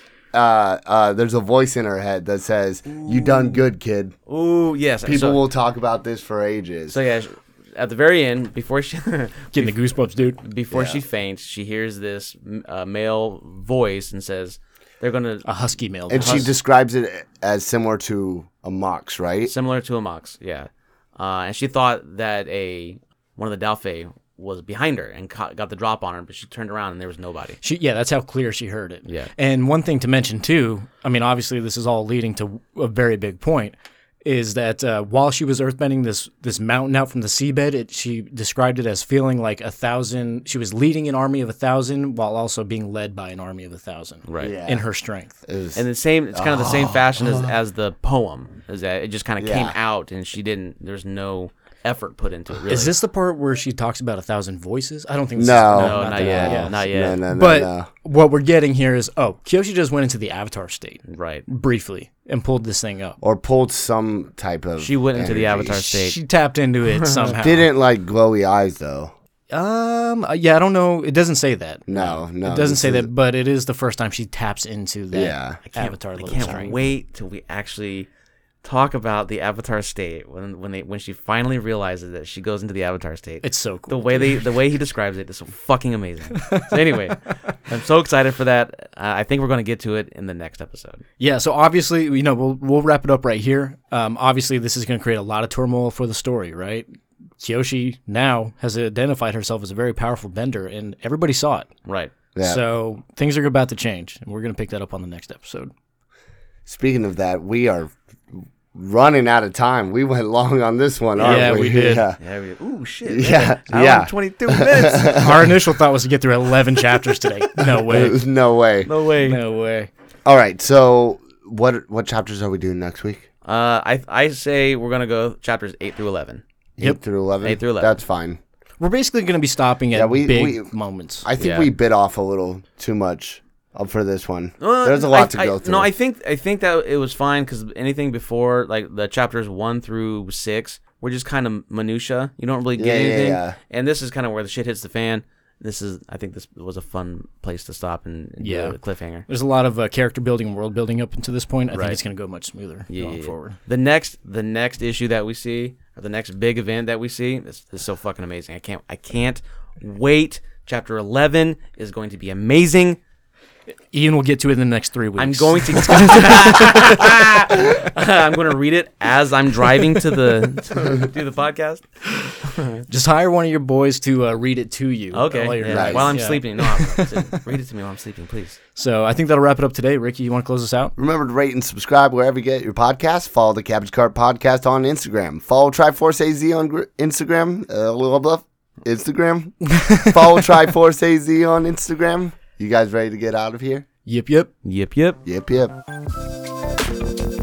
Uh, uh, there's a voice in her head that says, "You done good, kid. Ooh, yes. People so, will talk about this for ages." So yeah, at the very end, before she Getting the goosebumps, dude. before she faints, she hears this m- uh, male voice and says, "They're gonna A husky male. and she describes it as similar to a mox, right? similar to a mox." Yeah, uh, and she thought that a one of the Dalfe was behind her and caught, got the drop on her, but she turned around and there was nobody. She, yeah, that's how clear she heard it. Yeah. And one thing to mention too, I mean, obviously this is all leading to a very big point, is that uh, while she was earthbending this this mountain out from the seabed, it, she described it as feeling like a thousand. She was leading an army of a thousand while also being led by an army of a thousand. Right. Yeah. In her strength. Is- And the same, it's kind of the same fashion as, as the poem, is that it just kind of came Oh. Yeah. out and she didn't. There's no effort put into it. Really. Is this the part where she talks about a thousand voices? I don't think. This No. Is, No, not, that yet. one, yeah. Not no, yet. no, no, But no. what we're getting here is oh, Kyoshi just went into the avatar state Right. briefly and pulled this thing up. or pulled some type of. She went into the energy. avatar state. She tapped into it somehow. Didn't like glowy eyes though. Um. uh, Yeah, I don't know. It doesn't say that. No, no. It doesn't this say is- that, but it is the first time she taps into that Yeah. I avatar I level can't strength. wait till we actually talk about the avatar state when when they when she finally realizes that she goes into the avatar state. It's so the cool. way they the way he describes it is fucking amazing. so anyway, I'm so excited for that. Uh, I think we're going to get to it in the next episode. Yeah. So obviously, you know, we'll we'll wrap it up right here. Um. Obviously, this is going to create a lot of turmoil for the story, right? Kyoshi now has identified herself as a very powerful bender, and everybody saw it. Right. Yeah. So things are about to change, and we're going to pick that up on the next episode. Speaking of that, we are running out of time. We went long on this one, aren't Yeah, we? we did. Yeah. Yeah. we- Ooh shit. Yeah, Hour and yeah. 22 minutes. Our initial thought was to get through eleven chapters today. No way. no way. no way. No way. All right. So what what chapters are we doing next week? Uh, I I say we're going to go chapters 8 through 11. Eight through eleven. Eight through 11. That's fine. We're basically going to be stopping at Yeah, we- big we- moments. I think Yeah. we bit off a little too much up for this one. Uh, There's a lot I- to go I- through. No, I think I think that it was fine because anything before, like the chapters one through six, were just kind of minutia. You don't really get Yeah, yeah, anything. yeah. And this is kind of where the shit hits the fan. This is, I think, this was a fun place to stop and, and Yeah. do a cliffhanger. There's a lot of uh, character building and world building up until this point. I think it's going to go much smoother going forward. The next, the next issue that we see, or the next big event that we see, is, is so fucking amazing. I can't, I can't wait. Chapter eleven is going to be amazing. Ian will get to it in the next three weeks. I'm going to. I'm going to read it as I'm driving to the to do the podcast. just hire one of your boys to uh, read it to you. Okay, while you're yeah, driving. while I'm Yeah. sleeping. No, I'm, read it to me while I'm sleeping, please. So I think that'll wrap it up today. Ricky, you want to close us out? Remember to rate and subscribe wherever you get your podcast. Follow the Cabbage Cart Podcast on Instagram. Follow Triforce AZ on gr- Instagram. Uh, blah, blah, blah. Instagram. Follow Triforce AZ on Instagram. You guys ready to get out of here? Yep, yep. Yep, yep. Yep,